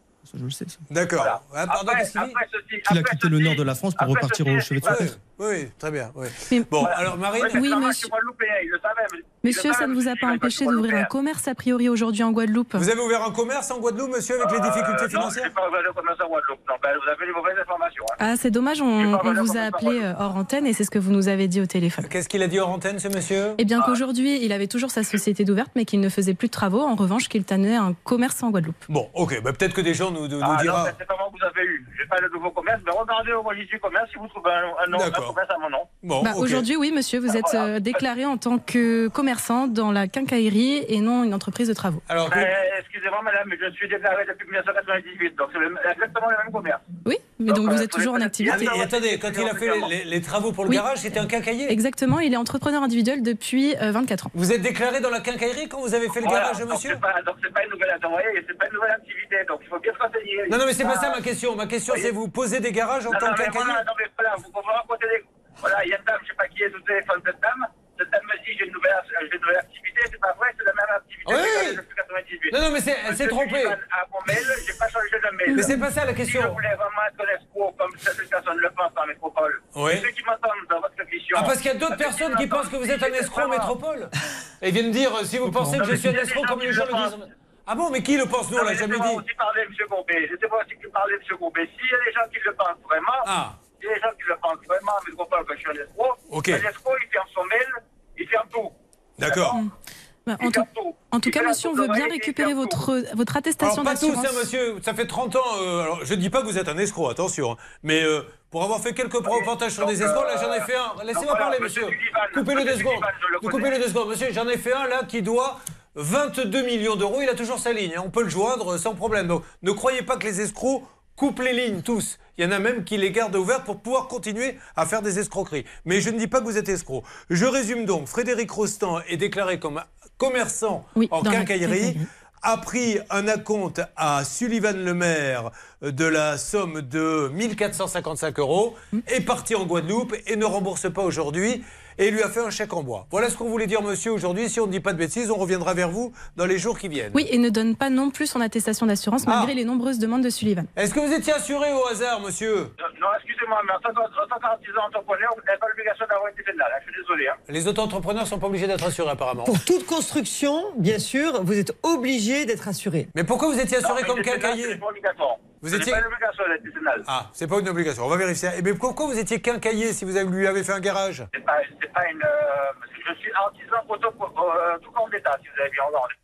Ça, je le sais. ça. D'accord. Voilà. Ah, pardon, Après- qu'est-ce qu'il dit après ceci- Il a après quitté le nord de la France pour après, repartir ceci, au chevet de c'est sa pas- tête. Oui, très bien. oui. Bon, Voilà. alors Marine. Ouais, mais Oui, ça marche, monsieur- moi, le loupé, hein, il le savait, mais- il Monsieur, le ça savait, ne vous a monsieur, pas il le empêché savait, d'ouvrir le un loupé, hein. commerce, a priori, aujourd'hui en Guadeloupe Vous avez ouvert un commerce en Guadeloupe, monsieur, avec les difficultés Euh, non, financières j'ai pas ouvert le commerce à Guadeloupe. Non, ben, vous avez les mauvaises informations. hein. Ah, c'est dommage, on, J'ai pas on valeur vous comme a ça, appelé euh, hors antenne et c'est ce que vous nous avez dit au téléphone. Qu'est-ce qu'il a dit hors antenne, ce monsieur Eh bien qu'aujourd'hui, il avait toujours sa société d'ouverte, mais qu'il ne faisait plus de travaux. En revanche, qu'il tenait un commerce en Guadeloupe. Bon, ok, bah, peut-être que des gens nous, nous, nous Ah, non, dira. ben, c'est pas moi que vous avez eu. J'ai pas le nouveau commerce, mais regardez au registre du commerce si vous trouvez un, un nom, un D'accord. commerce à mon nom. Bon, Bah, ok. Aujourd'hui, oui, monsieur, vous êtes euh, déclaré en tant que commerçant dans la quincaillerie et non une entreprise de travaux. Alors, Euh, Excusez-moi, madame, mais je suis déclaré depuis 1998, donc c'est le- exactement le même commerce. Euh, Oui, mais donc euh, vous êtes toujours en Et, activité. et attendez, quand il a fait les, les- les travaux pour le Oui. garage, c'était un quincaillier Exactement, il est entrepreneur individuel depuis euh, 24 ans. Vous êtes déclaré dans la quincaillerie quand vous avez fait le Voilà, garage, monsieur Donc c'est pas une nouvelle attends, vous voyez, c'est pas une nouvelle activité, donc il faut bien se renseigner. Non, non, mais c'est pas ça ma question. Ma question, Voyez. c'est vous posez des garages en Ah. Non, tant non, que mais quincaillier voilà, non, mais voilà, vous pouvez raconter des... Voilà, il y a une dame, je sais pas qui est au téléphone, cette dame. Cette dame me dit, j'ai une nouvelle, j'ai une nouvelle activité, c'est pas vrai, c'est la même activité. Oui. que j'ai depuis 98. Non, non, mais c'est- elle s'est Monsieur trompée. Duval a mon mail, j'ai pas changé de mail. Mais c'est pas ça, la question. Si je voulais vraiment être un escroc, comme certaines personnes le pensent en métropole, Oui. ceux qui m'entendent dans votre émission... Ah, parce qu'il y a parce d'autres que personnes qui m'entendent, pensent que vous êtes un c'est escroc en vraiment- métropole. Et viennent dire, euh, si vous pensez Non, mais que je suis il y a un des escroc gens comme qui les gens le le disent. pensent. Ah bon, mais qui le pense, nous, on Non, mais l'a jamais laissez-moi dit. aussi parler, M. Courbet. Laissez-moi aussi parler, M. Courbet. S'il y a des gens qui le pensent vraiment, Ah. s'il y a des gens qui le pensent vraiment, mais qu'on parle que je suis un escroc, Ok. un escroc, il ferme son mail, il ferme tout. D'accord. Bah, en, tout, en tout cas, monsieur, on veut bien récupérer votre, votre Alors, attestation pas tous, d'assurance. hein, monsieur. Ça fait 30 ans. euh, alors, je dis pas que vous êtes un escroc, attention. hein. Mais euh, pour avoir fait quelques reportages sur donc, des escrocs, là, euh, j'en ai fait un. donc Laissez-moi voilà, parler, monsieur monsieur. Duval, Coupez-le monsieur deux secondes. Duval, je le connais. Coupez-le deux secondes, monsieur. J'en ai fait un, là, qui doit 22 millions d'euros. Il a toujours sa ligne. hein. On peut le joindre euh, sans problème. Donc, ne croyez pas que les escrocs coupent les lignes, tous. Il y en a même qui les gardent ouvertes pour pouvoir continuer à faire des escroqueries. Mais je ne dis pas que vous êtes escroc. Je résume donc. Frédéric Rostand est déclaré comme commerçant en dans la quincaillerie quincaillerie. a pris un acompte à Sullivan Le Maire de la somme de 1455 euros, est parti en Guadeloupe et ne rembourse pas aujourd'hui et lui a fait un chèque en bois. Voilà ce qu'on voulait dire, monsieur, aujourd'hui. Si on ne dit pas de bêtises, on reviendra vers vous dans les jours qui viennent. Oui, et ne donne pas non plus son attestation Ah. d'assurance malgré les nombreuses demandes de Sullivan. Est-ce que vous étiez assuré au hasard, monsieur Non, excusez-moi, mais en tant qu'en- en tant qu'artisan entrepreneur, vous n'avez pas l'obligation d'avoir été fait de là, là. Je suis désolé. Hein. Les auto-entrepreneurs ne sont pas obligés d'être assurés, apparemment. Pour toute construction, bien sûr, vous êtes obligé d'être assuré. Mais pourquoi vous étiez assuré Non, comme mais c'est- quincaillier C'est pas obligatoire. Vous C'est étiez- pas une obligation d'artisanal. Ah, c'est pas une obligation. On va vérifier. Eh bien, pourquoi vous étiez quincaillier si vous avez- lui avez fait un garage C'est pas, Ben, c'est pas une. euh, je suis artisan auto, euh, tout comme d'État, si vous avez bien entendu.